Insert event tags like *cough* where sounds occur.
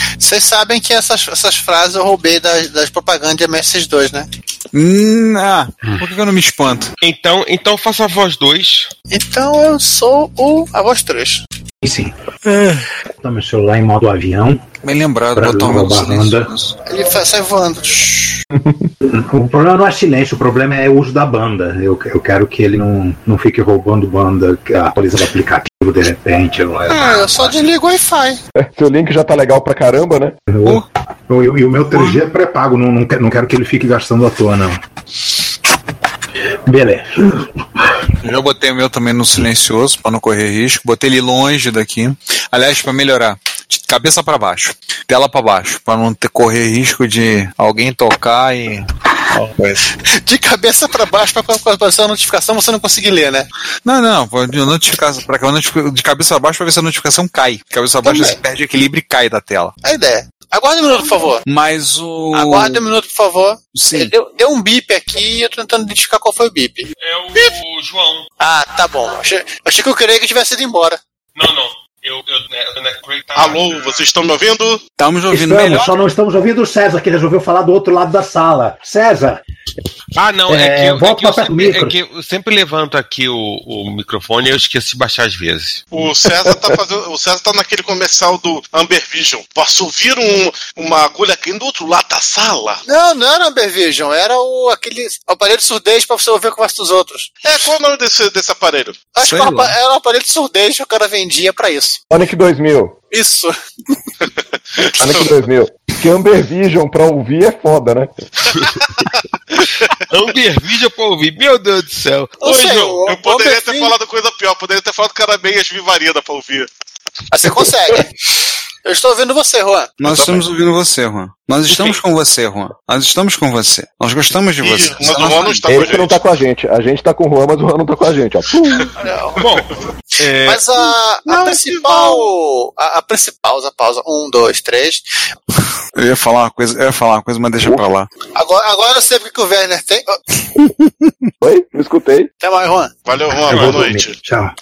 Vocês sabem que essas, essas frases eu roubei das, das propagandas de MS2, né? Hum, ah, por que que eu não me espanto? Então, então faça a voz 2. Então eu sou o. A voz 3. E sim. É. Tá meu celular em modo avião. Bem lembrado, pra botar o meu roubar a banda. Ele fa- sai voando. O problema não é silêncio, o problema é o uso da banda. Eu, eu quero que ele não, não fique roubando banda, atualizando aplicativo de repente. Eu, Ah, eu só desligo o Wi-Fi. *laughs* É, seu link já tá legal pra caramba, né? eu- eu- e o meu 3G é pré-pago, não, não, quero, não quero que ele fique gastando à toa, não. Beleza. Já botei o meu também no silencioso, pra não correr risco. Botei ele longe daqui. Aliás, pra melhorar, de cabeça pra baixo, tela pra baixo, pra não ter, correr risco de alguém tocar e. De cabeça pra baixo pra quando aparecer a notificação você não conseguir ler, né? Não, não, pô, de notificação, pra que a notificação, de cabeça pra baixo pra ver se a notificação cai. De cabeça pra baixo Também. você perde o equilíbrio e cai da tela. A ideia. Aguarde um minuto, por favor. Mas o. Aguarde um minuto, por favor. Sim. Deu, deu um bip aqui e eu tô tentando identificar qual foi o bip. É o, João. Ah, tá bom. Achei, achei que o Craig tivesse ido embora. Não, não. Eu, eu, né, tá Alô, vocês estão me ouvindo? Estamos Estamos, só não estamos ouvindo o César, que resolveu falar do outro lado da sala. César, Ah, não, é, É, que, eu, é, volta que eu pra perto do sempre, é micro. que eu sempre levanto aqui o, o microfone e eu esqueço de baixar às vezes. O César tá fazendo. O César tá naquele comercial do Amber Vision. Posso ouvir um- uma agulha aqui do outro lado da sala? Não, não era Amber Vision, era o, aquele aparelho de surdez pra você ouvir a conversa dos outros. É, qual o nome desse, desse aparelho? Acho Sei que era, um lá. apa- era um aparelho de surdez que o cara vendia pra isso. Sonic 2000. Isso. Sonic 2000. Que Amber Vision pra ouvir é foda, né? Amber Vision pra ouvir, meu Deus do céu. Ô, Oi, João, João. eu poderia ter falado coisa pior, poderia ter falado que era meias vivarida pra ouvir. Mas Ah, você consegue. eu estou ouvindo você, Juan. Nós estamos ouvindo você, Juan. Nós estamos com você, Juan. Nós estamos com você. Nós gostamos de você. Você é nosso amigo. Ele que não tá com a gente. A gente tá com o Juan, mas o Juan não tá com a gente. Ó. Pum. Bom, É. Mas a, a principal. A, a principal. Pausa, pausa. Um, dois, três. Eu ia falar uma coisa, eu ia falar uma coisa, mas deixa pra lá. Agora, agora eu sei porque que o Werner tem. Oi? Não escutei. Até mais, Juan. Valeu, Juan. Boa noite. Tchau.